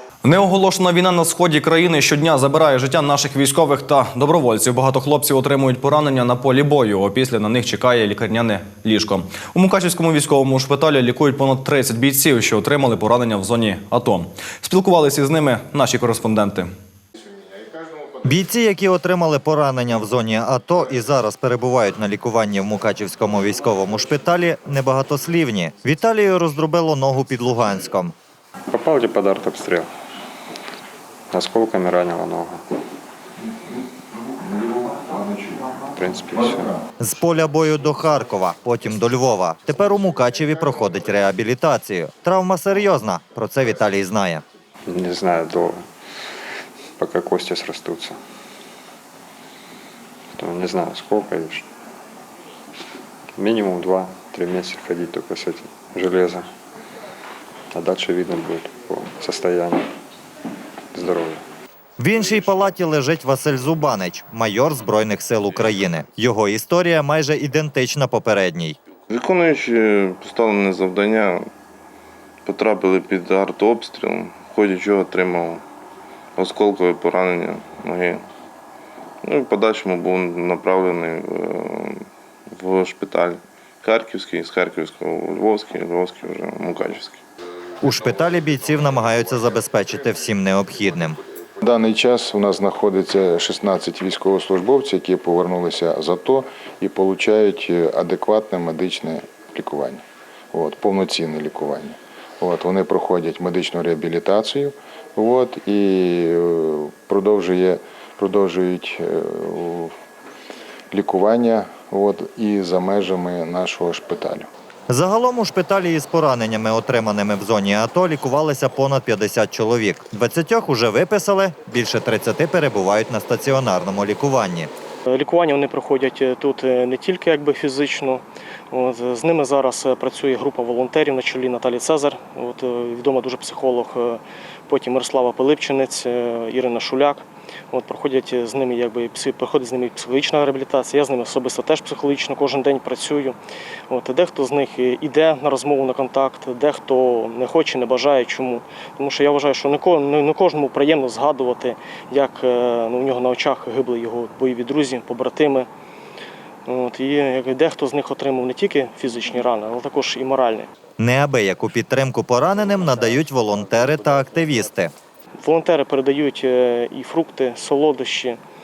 Неоголошена війна на сході країни щодня забирає життя наших військових та добровольців. Багато хлопців отримують поранення на полі бою. Опісля на них чекає лікарняне ліжко. У Мукачівському військовому шпиталі лікують понад 30 бійців, що отримали поранення в зоні АТО. Спілкувалися з ними наші кореспонденти. Бійці, які отримали поранення в зоні АТО і зараз перебувають на лікуванні в Мукачівському військовому шпиталі, небагатослівні. Віталію роздробило ногу під Луганськом. Попал ли под артобстрел? Осколками ранила ногу. В принципе, все. З поля бою до Харкова, потім до Львова. Тепер у Мукачеві проходить реабілітацію. Травма серйозна. Про це Віталій знає. Не знаю долго, пока кости срастутся. То не знаю, сколько и ш- Минимум 2-3 месяца ходить только с этим железом. А дальше видно будет по состоянию здоровья. В іншій палаті лежить Василь Зубанич, майор Збройних сил України. Його історія майже ідентична попередній. Виконуючи поставлене завдання, потрапили під артобстріл, в ході чого отримав осколкове поранення ноги. Ну і в подальшому був направлений е, в шпиталь Харківський, з Харківського у Львовський, Львовський вже в Мукачівський. У шпиталі бійців намагаються забезпечити всім необхідним. В даний час у нас знаходиться 16 військовослужбовців, які повернулися з АТО і отримують адекватне медичне лікування, от, повноцінне лікування. От, вони проходять медичну реабілітацію от, і е, продовжує, продовжують е, лікування от, і за межами нашого шпиталю. Загалом у шпиталі із пораненнями, отриманими в зоні АТО, лікувалися понад 50 чоловік. 20 уже виписали, більше 30 перебувають на стаціонарному лікуванні. Лікування вони проходять е, тут е, не тільки якби фізично. От, е, з ними зараз працює група волонтерів на чолі Наталі Цезар, от, відома дуже психолог, потім Мирослава Пилипчинець, Ірина Шуляк. От, проходять з ними, якби, проходить з ними психологічна реабілітація. Я з ними особисто теж психологічно кожен день працюю. От, дехто з них е, іде на розмову на контакт, дехто не хоче, не бажає. Чому? Тому що я вважаю, що не кожному приємно згадувати, як е, ну, у нього на очах гибли його бойові друзі, побратими. От, і дехто з них отримав не тільки фізичні рани, але також і моральні. Неабияку підтримку пораненим надають волонтери та активісти. Волонтери передають е, і фрукти, солодощі,